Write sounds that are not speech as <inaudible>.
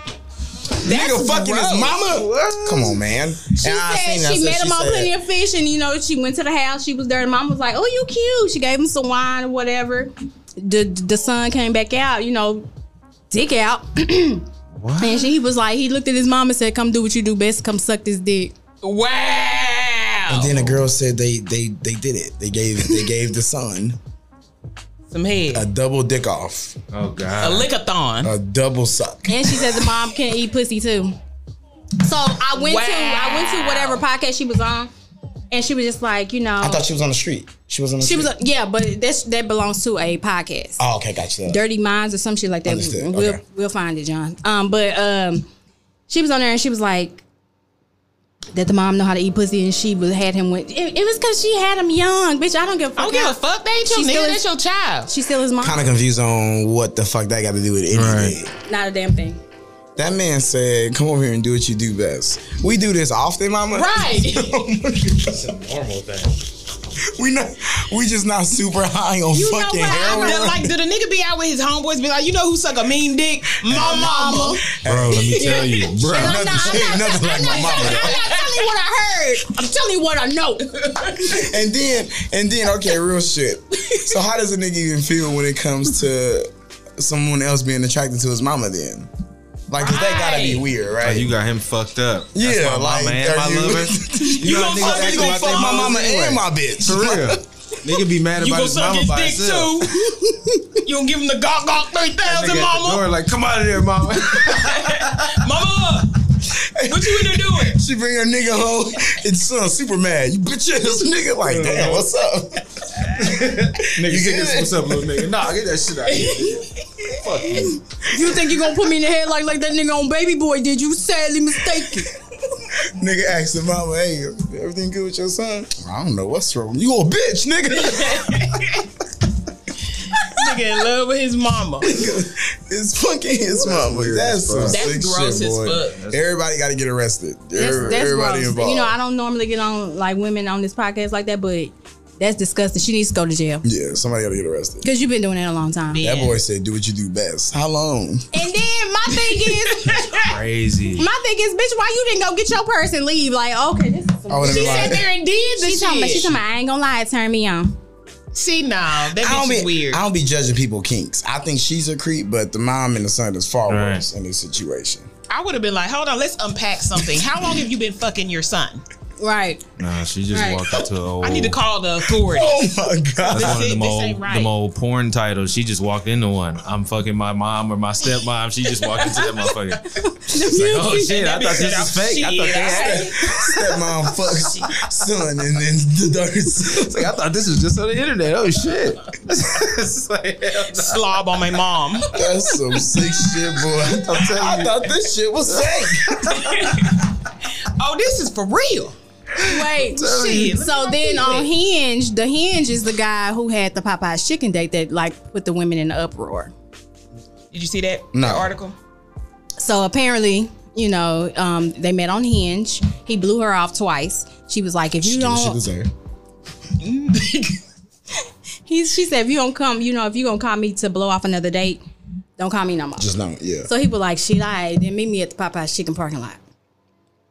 Nigga fucking his mama. Come on, man. She She said she met him on Plenty of Fish, and you know she went to the house. She was there, and mom was like, "Oh, you cute." She gave him some wine or whatever. The the son came back out, you know, dick out, <clears throat> and she, he was like, he looked at his mom and said, "Come do what you do best. Come suck this dick." Wow. Then a girl said they they they did it. They gave they gave the son Some head. a double dick off, Oh, A <laughs> God. lickathon. a double suck. And she said the mom can eat pussy too. So I went to I went to whatever podcast she was on, and she was just like, you know, I thought she was on the street. She was on the she was street. a, yeah, but that's that belongs to a podcast. Oh, okay, gotcha. Dirty Minds or some shit like that. Understood. We'll Okay. we'll find it, John. Um, but um, she was on there and she was like that the mom know how to eat pussy and she was had him with it, it was because she had him young, bitch. I don't give a I fuck. don't give how- a fuck. They ain't your She still nigga. is- That's your child. She still his mom. Kind of confused on what the fuck that got to do with anything. Not a damn thing. That man said, "Come over here and do what you do best." We do this often, mama. Right. That's a normal thing. <laughs> We not. We just not super high on You know fucking what I heroin. read? like, do the nigga be out with his homeboys? Be like, you know who suck a mean dick? Uh, My mama. Bro, let me tell <laughs> you. Bro, And nothing- ain't nothing like my mama, telling- I'm though. not telling you what I heard. I'm telling you what I know. <laughs> and then and then okay, real shit. So how does a nigga even feel when it comes to someone else being attracted to his mama? Then, like, 'cause that gotta be Right. weird, Oh, right? you got him fucked up. That's yeah, my like, mama are and my you, <laughs> lover. you know gonna niggas fuck, you acting gonna like fuck they my mamas mama anyway. and my bitch For real. Nigga be mad about You gonna his suck mama his by dick himself. too. <laughs> you gonna give him the gawk gawk three Nigga thousand, at the door mama. like, come out of there, mama. <laughs> Mama, what you in there <laughs> <laughs> doing? She bring her nigga home and son super mad. You bitch ass nigga. Like, damn, what's up? nigga, You get good? this what's up, little nigga. Nah, get that shit out of here. Fuck you. You think you gonna put me in the head like, like that nigga on Baby Boy did? You sadly mistaken. <laughs> Nigga asked the mama, hey, everything good with your son? I don't know what's wrong. You a bitch, nigga. <laughs> Nigga in love with his mama. it's fucking his mama. weird That's as some fuck. That's sick gross shit, as boy. fuck. Everybody got to get arrested. That's, Every- that's Everybody gross. involved. You know, I don't normally get on like women on this podcast like that, but that's disgusting. She needs to go to jail yeah, somebody got to get arrested. because you've been doing that a long time. That boy said, do what you do best. How long? And then my thing is, Crazy. my thing is, bitch, why you didn't go get your purse and leave? Like, okay, this is some. I would've She been sat like, there and did the She talking, about, shit. she talking about, I ain't gonna lie, it turned me on. See, nah, that I don't, bitch is be, weird. I don't be judging people kinks. I think she's a creep, but the mom and the son is far Right. worse in this situation. I would have been like, hold on, let's unpack something. How long have you been fucking your son? <laughs> Right. Nah, she just Right. walked into a old. <laughs> I need to call the authorities. Oh my god! That's <laughs> one of ain't- them this old, ain't right. them old porn titles. She just walked into one. I'm fucking my mom or my stepmom. She just walked into that motherfucker. <laughs> She's like, oh <laughs> shit, I That thought bitch this said, was fake. I thought "Shit, this I- Stepmom fucks son, and then the daughter. It's like, I thought this was just on the internet. Oh shit. <laughs> It's like, hell no. slob on my <laughs> mom. <laughs> That's some sick shit, boy. I'm telling I you. thought this shit was fake. Oh, this is for real. <laughs> Wait. telling you. Shit. So then on Hinge, the Hinge is the guy who had the Popeye's chicken date that like put the women in the uproar. Did you see that No. that article? So apparently, you know, um, they met on Hinge. He blew her off twice. She was like, if you don't, he, she said, if you don't come, you know, if you gonna call me to blow off another date, don't call me no more. Just not, yeah. So he was like, shit, I then meet me at the Popeye's chicken parking lot.